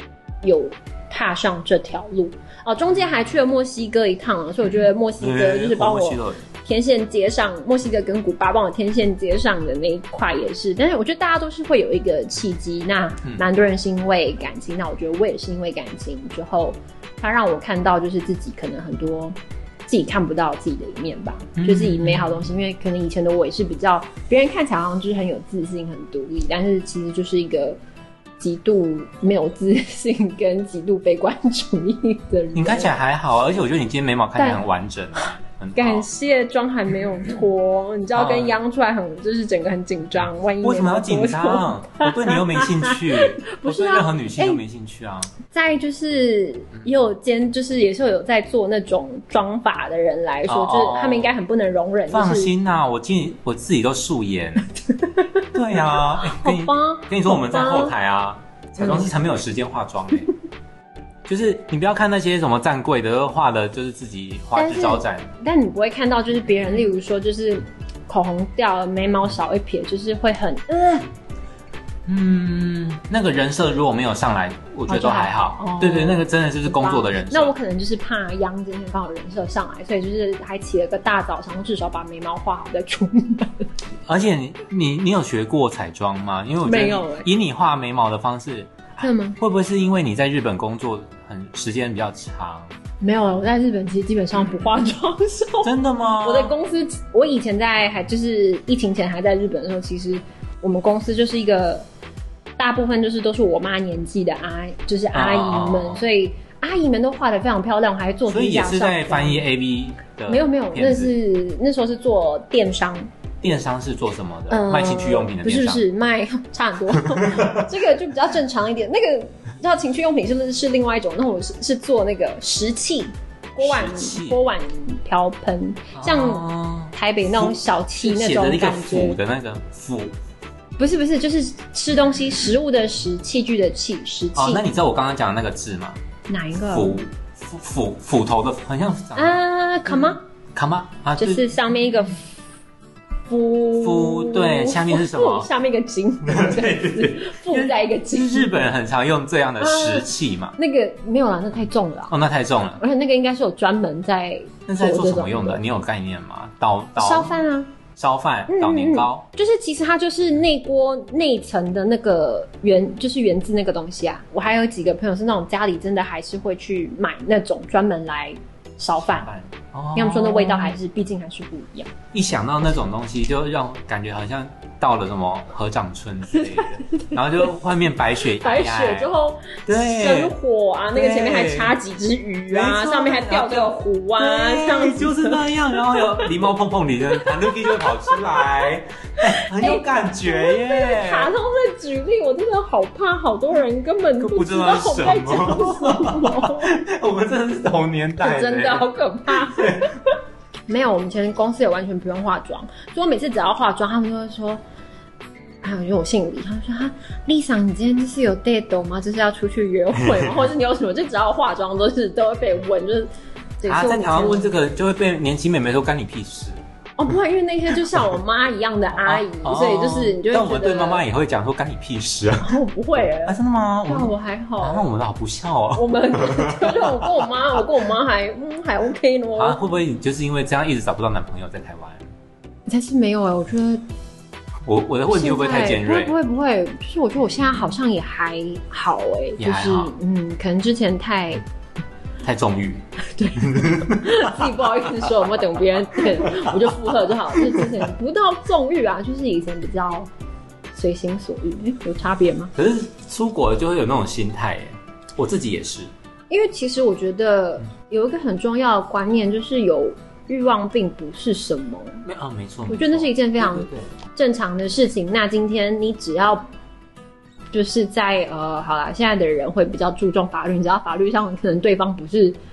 有踏上这条路。哦，中间还去了墨西哥一趟啊，所以我觉得墨西哥就是帮我我天线接上，墨西哥跟古巴帮我天线接上的那一块也是。但是我觉得大家都是会有一个契机，那嗯蛮多人是因为感情，那我觉得我也是因为感情之后，它让我看到就是自己可能很多自己看不到自己的一面吧，嗯就自己美好的东西。因为可能以前的我也是比较，别人看起来好像就是很有自信、很独立，但是其实就是一个。极度没有自信跟极度悲观主义的人，你看起来还好啊，而且我觉得你今天眉毛看起来很完 整啊，很好感谢妆还没有脱，你知道啊跟央出来很就是整个很紧张，万一为什么要没有紧脱张？我对你又没兴趣，不是啊我对任何女性都没兴趣啊。 在就是也有兼就是也是有在做那种妆法的人来说，哦就是他们应该很不能容忍，放就是心啊呐、我进我自己都素 颜。对呀、啊欸跟你好吧跟你说我们在好吧后台啊，嗯彩妆师才没有时间化妆哎、 就是你不要看那些什么站柜的画的，就是自己花枝招展，但你不会看到就是别人，例如说就是口红掉了，眉毛少一撇，就是会很呃，嗯，那个人设如果没有上来，我觉得都还好。哦就还好哦哦对对，那个真的就是工作的人设。那我可能就是怕央今天刚好人设上来，所以就是还起了个大早，想说至少把眉毛画好再出 门。而且你你你有学过彩妆吗？因为我觉得没有欸以你画眉毛的方式，真的吗会不会是因为你在日本工作很时间比较长？没有，我在日本其实基本上不化妆，所以真的吗？ 哦我的公司，我以前在还就是疫情前还在日本的时候，其实我们公司就是一个大部分就是都是我妈年纪的阿，就是阿姨们，哦所以阿姨们都画的非常漂亮，还做所以指也甲是上在翻译 A V 的，没有没有，那是那时候是做电商，电商是做什么的？嗯，呃卖情趣用品的不是电不商。是卖 差很多， 这个就比较正常一点。那个你知道情趣用品是不是是另外一种？那我是是做那个石器锅碗石器锅碗瓢盆，像哦台北那种小气那写种的那个感腐觉，的那个腐不是不是，就是吃东西食物的食，器具的器，食器、哦，那你知道我刚刚讲的那个字吗？哪一个腐腐腐斧头的，很像长啊？Come on，、看吗？啊，就是上面一个夫夫对下面是什么夫 下面一个 金，附在一个就是金。日本很常用这样啊的石器嘛。那个没有啦，那太重了啊、哦，那太重了。而且那个应该是有专门在那是在做这什种么用的？你有概念吗？捣捣烧饭啊，烧饭、捣年糕。就是其实它就是内锅内层的那个源，就是源自那个东西啊。我还有几个朋友是那种家里真的还是会去买那种专门来烧饭，饭哦跟他们说那味道还是毕竟还是不一样。一想到那种东西，就让我感觉好像到了什么合掌村之 类的，然后就外面白雪皑皑白雪之后对生火啊，那个对前面还插几只鱼啊，没错上面还吊着壶啊，这样对，子就是那样，然后有狸猫碰碰狸的，弹露地就跑出来，哎很有感觉卡耶。通在举例，我真的好怕，好多人根本不不知知道道是我在什讲么 什么。我们真的是同年代耶，真的好可 怕。没有，我们以前公司也完全不用化妆，所以我每次只要化妆，他们都会说：“啊，还有就我姓李，他就说啊，丽桑，你今天就是有 date 吗？就是要出去约会 吗？或者是你有什么？就只要化妆都是都会被问，就是。对啊，所以在我台湾觉得问这个就会被年轻妹妹说干你屁事。哦，不会，因为那些就像我妈一样的阿姨， 哦所以就是你就会但我觉们得对妈妈也会讲说干你屁事啊！哦，我不会耶，啊，真的吗？我那们我还啊，那好。我们好不孝哦。我们 就是我跟我妈，我跟我妈还嗯还 OK 呢。啊，会不会你就是因为这样一直找不到男朋友在台湾？但是没有哎，我觉得我我的问题会不会太尖锐不？会不会，不会就是我觉得我现在好像也还好哎、也就还是好嗯，可能之前太 太纵欲？自己不好意思说，我们等别人点，我就附和 就好。就是之前不到纵欲啊，就是以前比较随心所欲，哎有差别吗？可是出国就会有那种心态耶，我自己也是。因为其实我觉得有一个很重要的观念，就是有欲望并不是什么，没啊，没错。我觉得那是一件非常没错对对正常的事情。那今天你只要就是在呃，好啦，现在的人会比较注重法律，你知道法律上可能对方不是